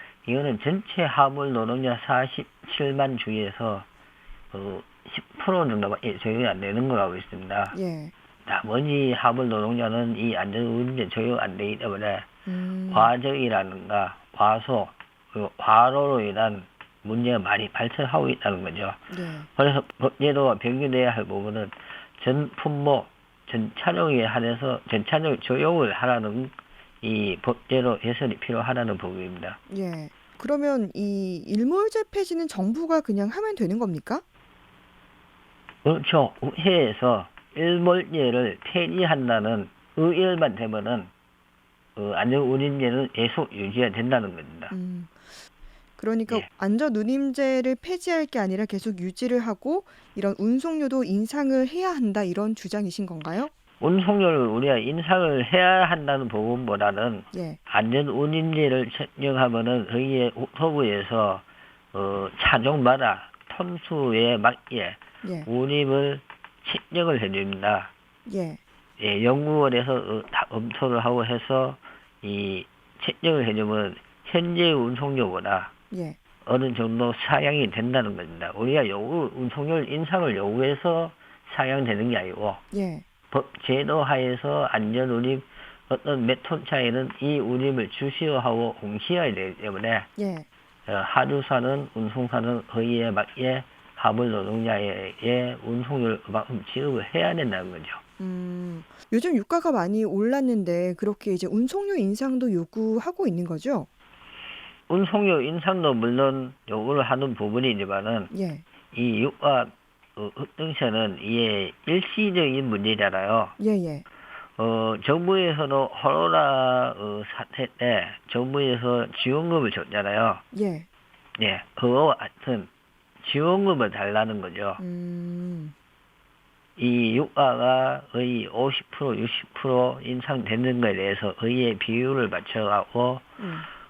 이거는 전체 화물 노동자 47만 주에서 어, 10% 정도밖에 적용이 안 되는 거라고 있습니다. 예. 나머지 화물 노동자는 이 안전운임제 적용 안 되기 때문에 음, 과적이라든가 과소, 그리고 과로로 인한 문제가 많이 발생하고 있다는 거죠. 예. 그래서 법제도가 변경돼야 할 부분은 전 품목, 전 차종에 한해서 전 차종 적용을 하라는 이 법제도 개선이 필요하다는 부분입니다. 예. 그러면 이 일몰제 폐지는 정부가 그냥 하면 되는 겁니까? 그렇죠. 국회에서 일몰제를 폐지한다는 의결만 되면은 어, 안전운임제는 계속 유지가 된다는 겁니다. 음. 그러니까 예. 안전 운임제를 폐지할 게 아니라 계속 유지를 하고 이런 운송료도 인상을 해야 한다 이런 주장이신 건가요? 운송료를 우리가 인상을 해야 한다는 부분보다는 예. 안전 운임제를 책정하면은 거기에 국토부에서 어, 차종마다 톤수에 맞게 예. 운임을 책정을 해줍니다. 예. 예, 연구원에서 어, 다 검토를 하고 해서 이 책정을 해주면 현재 운송료보다 예. 어느 정도 상향이 된다는 겁니다. 우리가 요구 운송료 인상을 요구해서 상향되는 게 아니고 예. 법 제도 하에서 안전 운임 어떤 몇톤 차이는 이 운임을 주시오 하고 공시해야 되기 때문에 예. 어, 하주사는 운송사는 거기에 맞게 화물 노동자에게 운송료를 그만큼 지급을 해야 된다는 거죠. 음. 요즘 유가가 많이 올랐는데 그렇게 이제 운송료 인상도 요구하고 있는 거죠? 운송료 인상도 물론 요구를 하는 부분이지만은 예. 이 유가 어, 급등세는 이게 일시적인 문제잖아요. 예, 예. 어, 정부에서도 코로나 어, 사태 때 정부에서 지원금을 줬잖아요. 예. 예, 그거와 같은 지원금을 달라는 거죠. 음. 이 유가가 거의 50% 60% 인상되는 것에 대해서 의의 비율을 맞춰가고 음.